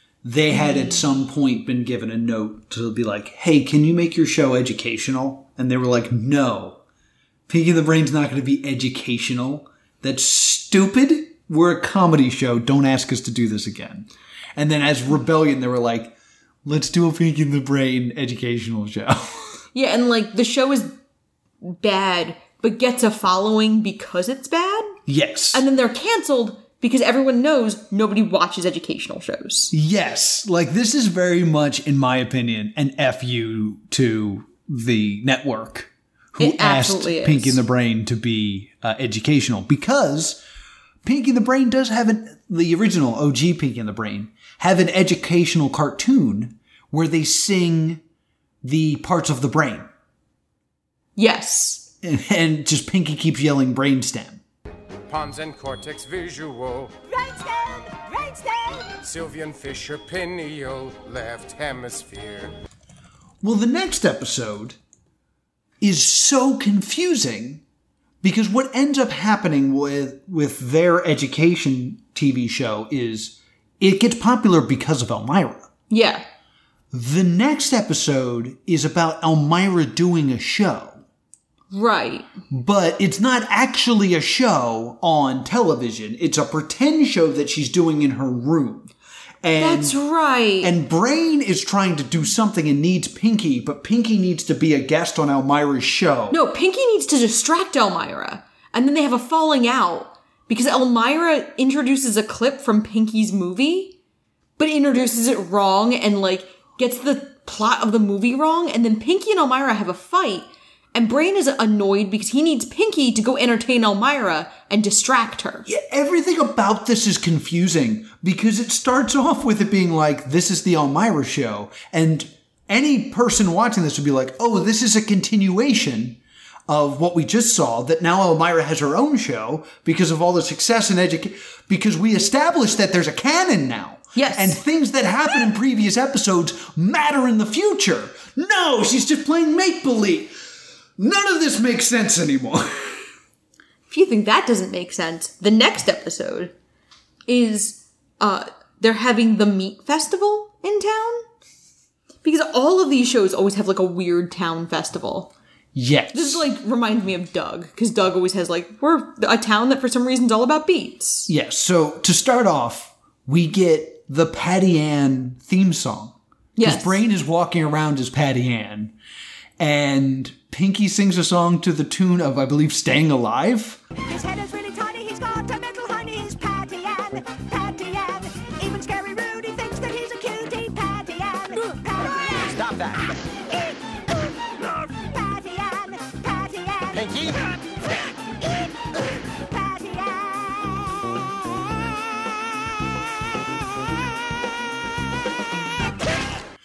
they had at some point been given a note to be like, "Hey, can you make your show educational?" And they were like, "No, Pig in the Brain's not going to be educational. That's stupid. We're a comedy show. Don't ask us to do this again." And then as Rebellion, they were like, "Let's do a Pig in the Brain educational show." Yeah, and like the show is bad, but gets a following because it's bad. yes, And then they're canceled because everyone knows nobody watches educational shows. Yes, like this is very much, in my opinion, an fu to the network who It asked absolutely is. Pinky and the Brain to be uh, educational because Pinky and the Brain does have an the original OG Pinky and the Brain have an educational cartoon where they sing the parts of the brain Yes. and, and just Pinky keeps yelling brainstem. Pons and cortex visual, Brainstem! Brainstem! Sylvian Fisher pineal, left hemisphere. Well, the next episode is so confusing because what ends up happening with with their education TV show is it gets popular because of Elmira. Yeah. The next episode is about Elmira doing a show, Right. but it's not actually a show on television. It's a pretend show that she's doing in her room. And That's right. and Brain is trying to do something and needs Pinky, but Pinky needs to be a guest on Elmira's show. No, Pinky needs to distract Elmira. And then they have a falling out because Elmira introduces a clip from Pinky's movie, but introduces it wrong and like gets the plot of the movie wrong. And then Pinky and Elmira have a fight. And Brain is annoyed because he needs Pinky to go entertain Elmira and distract her. Everything about this is confusing because it starts off with it being like, this is the Elmira show. And any person watching this would be like, oh, this is a continuation of what we just saw that now Elmira has her own show because of all the success and education, because we established that there's a canon now. Yes. And things that happen in previous episodes matter in the future. No, she's just playing make believe. None of this makes sense anymore. if you think that doesn't make sense, the next episode is uh they're having the meat festival in town because all of these shows always have like a weird town festival. Yes. This like reminds me of Doug because Doug always has like we're a town that for some reason is all about beats. Yes. so to start off, we get the Patty Ann theme song. Yes, His brain is walking around as Patty Ann, and Pinky sings a song to the tune of, I believe, "Staying Alive." His head is really tiny, he's got a little honey, he's Patty Ann, Patty Ann. Even Scary Rudy thinks that he's a cutie, Patty Ann, Patty Ann. Stop that. Patty Ann, Patty Ann. Pinky. Patty Ann.